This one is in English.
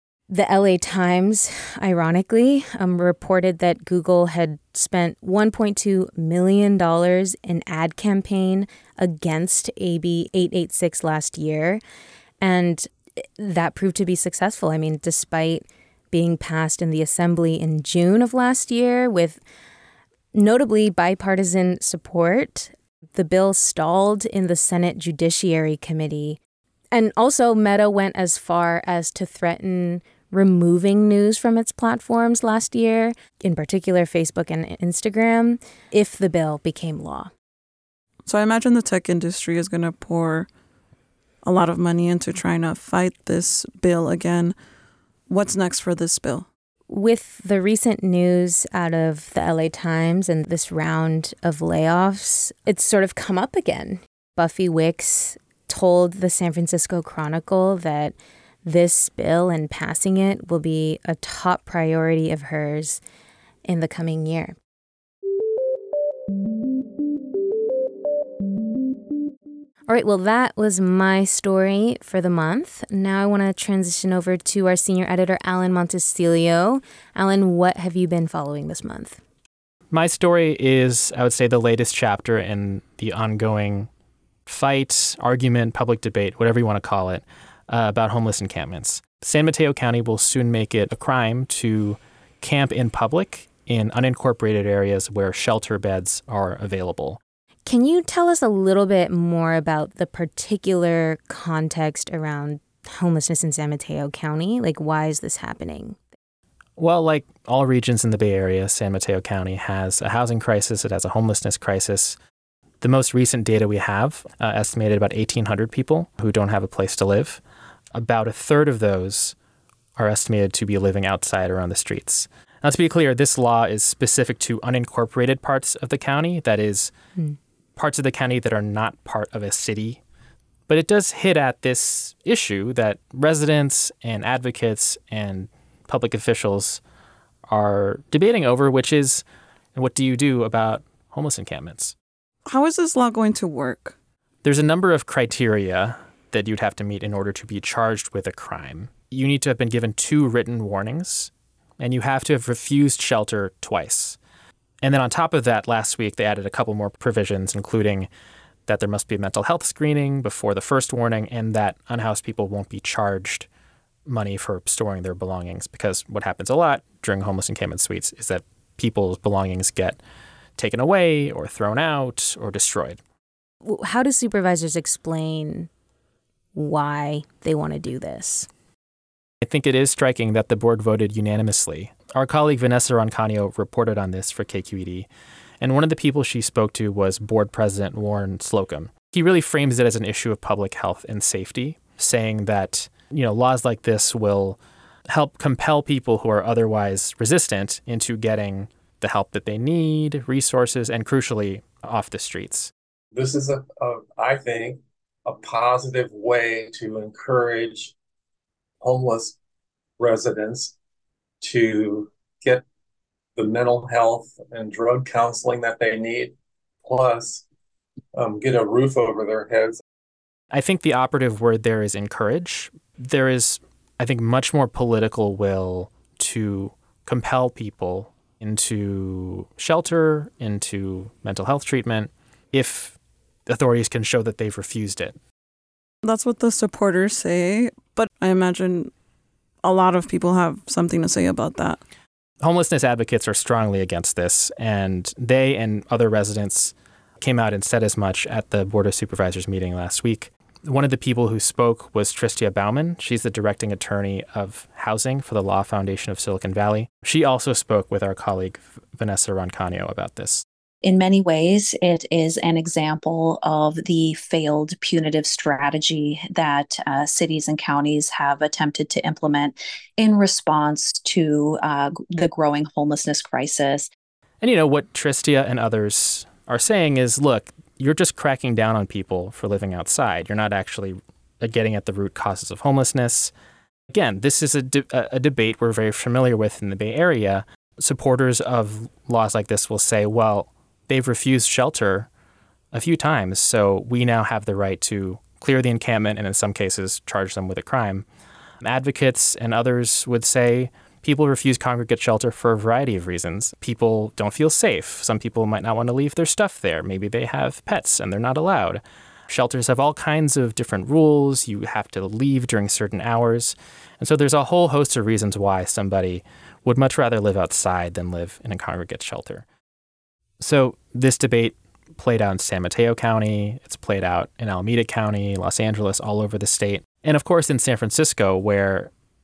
The LA Times, ironically, um, reported that Google had spent $1.2 million in ad campaign against AB 886 last year. And that proved to be successful. I mean, despite being passed in the assembly in June of last year with notably bipartisan support, the bill stalled in the Senate Judiciary Committee. And also, Meta went as far as to threaten removing news from its platforms last year, in particular Facebook and Instagram, if the bill became law. So I imagine the tech industry is going to pour a lot of money into trying to fight this bill again. What's next for this bill? With the recent news out of the LA Times and this round of layoffs, it's sort of come up again. Buffy Wicks told the San Francisco Chronicle that this bill and passing it will be a top priority of hers in the coming year. All right, well, that was my story for the month. Now I want to transition over to our senior editor, Alan Montecillo. Alan, what have you been following this month? My story is, I would say, the latest chapter in the ongoing fight, argument, public debate, whatever you want to call it, uh, about homeless encampments. San Mateo County will soon make it a crime to camp in public in unincorporated areas where shelter beds are available. Can you tell us a little bit more about the particular context around homelessness in San Mateo County? Like, why is this happening? Well, like all regions in the Bay Area, San Mateo County has a housing crisis, it has a homelessness crisis. The most recent data we have uh, estimated about 1,800 people who don't have a place to live. About a third of those are estimated to be living outside or on the streets. Now, to be clear, this law is specific to unincorporated parts of the county, that is, mm. parts of the county that are not part of a city. But it does hit at this issue that residents and advocates and public officials are debating over, which is what do you do about homeless encampments? How is this law going to work? There's a number of criteria that you'd have to meet in order to be charged with a crime. You need to have been given two written warnings, and you have to have refused shelter twice. And then on top of that, last week they added a couple more provisions, including that there must be a mental health screening before the first warning, and that unhoused people won't be charged money for storing their belongings because what happens a lot during homeless encampment suites is that people's belongings get taken away or thrown out or destroyed. How do supervisors explain why they want to do this? I think it is striking that the board voted unanimously. Our colleague Vanessa Rancaño reported on this for KQED, and one of the people she spoke to was board president Warren Slocum. He really frames it as an issue of public health and safety, saying that you know, laws like this will help compel people who are otherwise resistant into getting the help that they need, resources, and crucially, off the streets. This is, a, a I think, a positive way to encourage homeless residents to get the mental health and drug counseling that they need, plus um, get a roof over their heads. I think the operative word there is encourage there is, I think, much more political will to compel people into shelter, into mental health treatment, if authorities can show that they've refused it. That's what the supporters say, but I imagine a lot of people have something to say about that. Homelessness advocates are strongly against this, and they and other residents came out and said as much at the Board of Supervisors meeting last week. One of the people who spoke was Tristia Bauman. She's the directing attorney of housing for the Law Foundation of Silicon Valley. She also spoke with our colleague Vanessa Rancaño about this. In many ways, it is an example of the failed punitive strategy that uh, cities and counties have attempted to implement in response to uh, the growing homelessness crisis. And you know what Tristia and others are saying is look, you're just cracking down on people for living outside. You're not actually uh, getting at the root causes of homelessness. Again, this is a, de- a debate we're very familiar with in the Bay Area. Supporters of laws like this will say, well, they've refused shelter a few times, so we now have the right to clear the encampment and, in some cases, charge them with a crime. Advocates and others would say, People refuse congregate shelter for a variety of reasons. People don't feel safe. Some people might not want to leave their stuff there. Maybe they have pets and they're not allowed. Shelters have all kinds of different rules. You have to leave during certain hours. And so there's a whole host of reasons why somebody would much rather live outside than live in a congregate shelter. So this debate played out in San Mateo County, it's played out in Alameda County, Los Angeles, all over the state. And of course in San Francisco, where